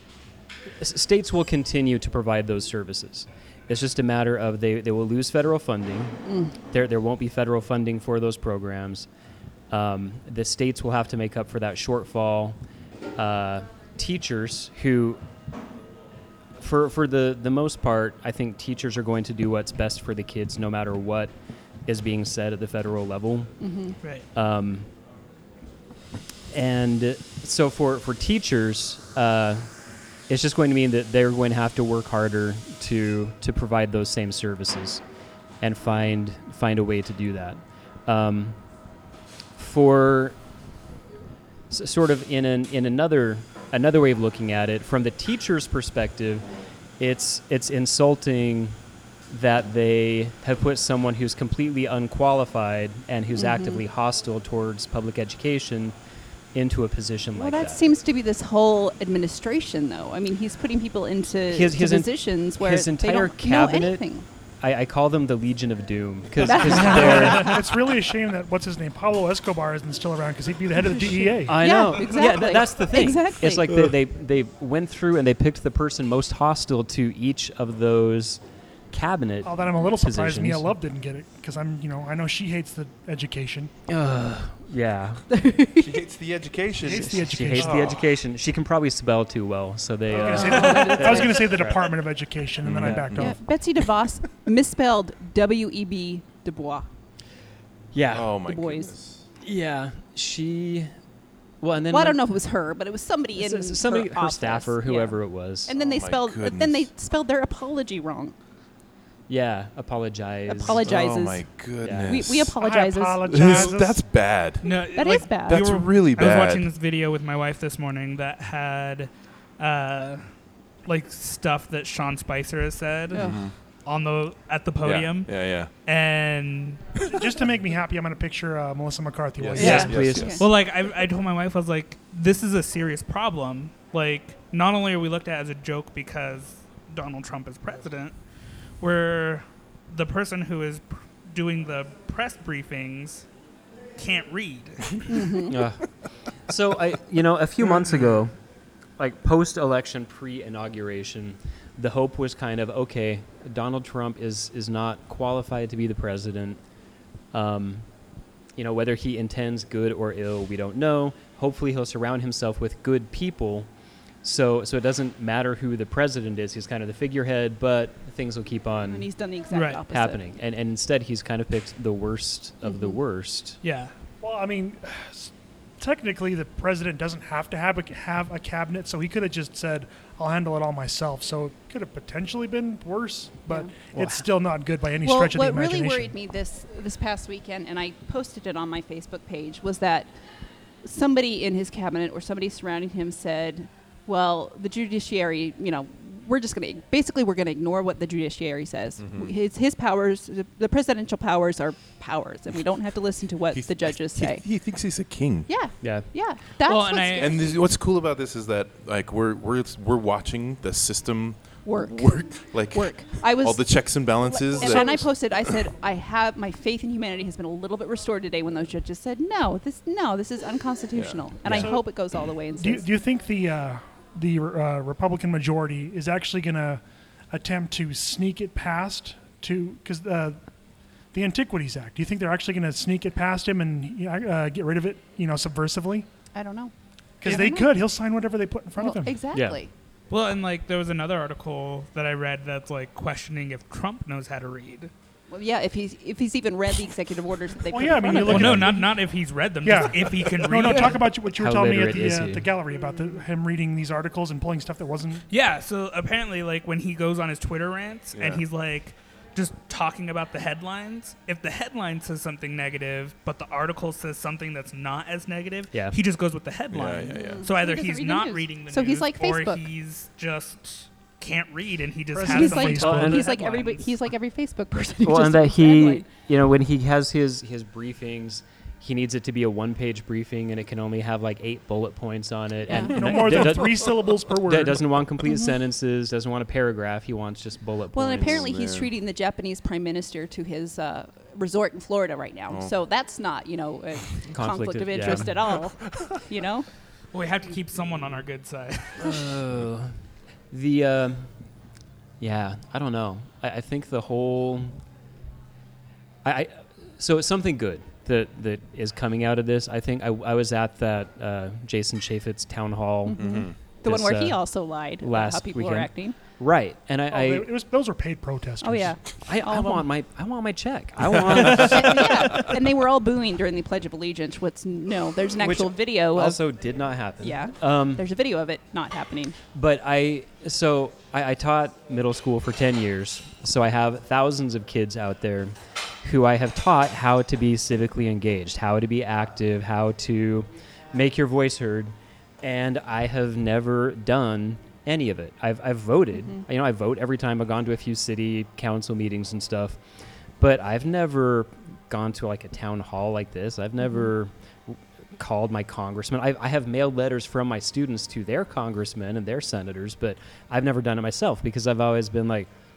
s- states will continue to provide those services. It's just a matter of they, they will lose federal funding. There, there won't be federal funding for those programs. Um, the states will have to make up for that shortfall. Uh, teachers who, for, for the, the most part, I think teachers are going to do what's best for the kids no matter what is being said at the federal level. Right. Um, and so for for teachers, uh, it's just going to mean that they're going to have to work harder to to provide those same services, and find find a way to do that. Um, for s- sort of in an in another another way of looking at it, from the teacher's perspective, it's it's insulting that they have put someone who's completely unqualified and who's actively hostile towards public education into a position Well, like that, that. seems to be this whole administration, though. I mean, he's putting people into His- to his en- positions where his they entire don't cabinet- know anything. I, I call them the Legion of Doom because they're. it's really a shame that what's his name, Pablo Escobar, isn't still around because he'd be the head of the E DEA. I Yeah, know. Yeah, exactly. th- that's the thing. Exactly. It's like they, they they went through and they picked the person most hostile to each of those cabinet. All that I'm a little surprised Mia Positions. Love didn't get it because I'm, you know, I know she hates the education. Ugh, yeah. She hates the education. Hates the She hates education. the education. She can probably spell too well, so they. I Uh, was gonna say the- I was going to say the Department of Education, and then I Yeah. backed Yeah, off. Betsy DeVos misspelled W E B Dubois. yeah. Oh my The boys. goodness. Yeah. She. Well, and then Well, I don't when- know if it was her, but it was somebody in s- s- somebody, her, her, office. staffer, Yeah. whoever it was. And then they Oh my spelled. uh, Then they goodness. spelled their apology wrong. yeah, apologize. Apologize. Oh Apologizes. my We, goodness. we apologizes. I This- apologize. that's bad. No, That like, is bad. we That's really I was bad. watching this video with my wife this morning that had, uh, like stuff that Sean Spicer has said Ugh. on the at the Mm-hmm. Yeah, podium, Yeah, yeah. and Just to make me happy, I'm going to picture uh, Melissa McCarthy. while Yes, you Yeah. yes, say it. please. Okay. Well, like I, I told my wife, I was like, this is a serious problem. Like, not only are we looked at as a joke because Donald Trump is president, where the person who is pr- doing the press briefings can't read. Ugh. so I, you know, a few months ago, like post-election, pre-inauguration, the hope was kind of okay. Donald Trump is is not qualified to be the president. Um, you know, whether he intends good or ill, we don't know. Hopefully, he'll surround himself with good people. So, so it doesn't matter who the president is. He's kind of the figurehead, but things will keep on and he's done the exact Right. opposite. happening. And, and instead, he's kind of picked the worst of the worst. Yeah. Well, I mean, s- technically, the president doesn't have to have a, have a cabinet, so he could have just said, "I'll handle it all myself." So it could have potentially been worse, but it's still not good by any well, stretch of the what imagination. really worried me this this past weekend, and I posted it on my Facebook page, was that somebody in his cabinet or somebody surrounding him said, "Well, the judiciary, you know, we're just going to basically we're going to ignore what the judiciary says. Mm-hmm. His his powers, the, the presidential powers are powers, and we don't have to listen to what He- the judges he- say." He, thinks he's a king. yeah, Yeah. yeah. That's Well, what's and I- scary. And this, what's cool about this is that like we're we're we're watching the system Work. work like Work. I was all the checks and balances. And that- then I posted, I said, I have my faith in humanity has been a little bit restored today when those judges said, no, this no, this is unconstitutional, and I hope it goes all the way and Do you, says, do you think the uh, the uh, Republican majority is actually going to attempt to sneak it past to because uh, the Antiquities Act? Do you think they're actually going to sneak it past him and uh, get rid of it, you know, subversively? I don't know. Because I they don't know. could. He'll sign whatever they put in front Well, of him. exactly. Well, and like there was another article that I read that's like questioning if Trump knows how to read. Well, yeah, if he's if he's even read the executive orders that they Well, put yeah, I in mean, front you of look Well, him. no, not not if he's read them. Just if he can no, read. No, them. talk about you- what you were How telling me at literate is the, uh, he? the gallery about the, him reading these articles and pulling stuff that wasn't. Yeah, so apparently, like when he goes on his Twitter rants and Yeah. he's like just talking about the headlines, if the headline says something negative, but the article says something that's not as negative, Yeah. he just goes with the headline. yeah, yeah. So either doesn't he's read the not news. reading the So news, he's like or Facebook. he's just can't read and he just has President He's something like, called the he's like every headlines. he's like every Facebook person. who well, just and that reads the he, headline. you know, when he has his his briefings, he needs it to be a one-page briefing, and it can only have like eight bullet points on it, Yeah. Mm-hmm. and No that- more that than does- three syllables per word. that doesn't want complete sentences, doesn't want a paragraph. He wants just bullet Well, points. and apparently he's treating the Japanese prime minister to his uh, resort in Florida right now. Oh. So that's not, you know, a conflict, of- of yeah. interest at all. You know? Well, we have to keep someone on our good side. Oh, the uh, yeah, I don't know. I, I think the whole I, I so it's something good that that is coming out of this. I think I, I was at that uh, Jason Chaffetz town hall, The this, one where he uh, also lied about how last people were weekend. acting. right? And I Oh, I, they- it was, those were paid protesters. Oh, yeah. I, all I of 'em. want my I want my check. I want and, yeah. And they were all booing during the Pledge of Allegiance, which, no, there's an Which actual video of. also did not happen. yeah. Um, there's a video of it not happening. But I so I, I taught middle school for ten years, so I have thousands of kids out there who I have taught how to be civically engaged, how to be active, how to make your voice heard, and I have never done any of it. I've I've voted, you know, I vote every time. I've gone to a few city council meetings and stuff, but I've never gone to like a town hall like this. I've never called my congressman. I, I have mailed letters from my students to their congressmen and their senators, but I've never done it myself because I've always been like,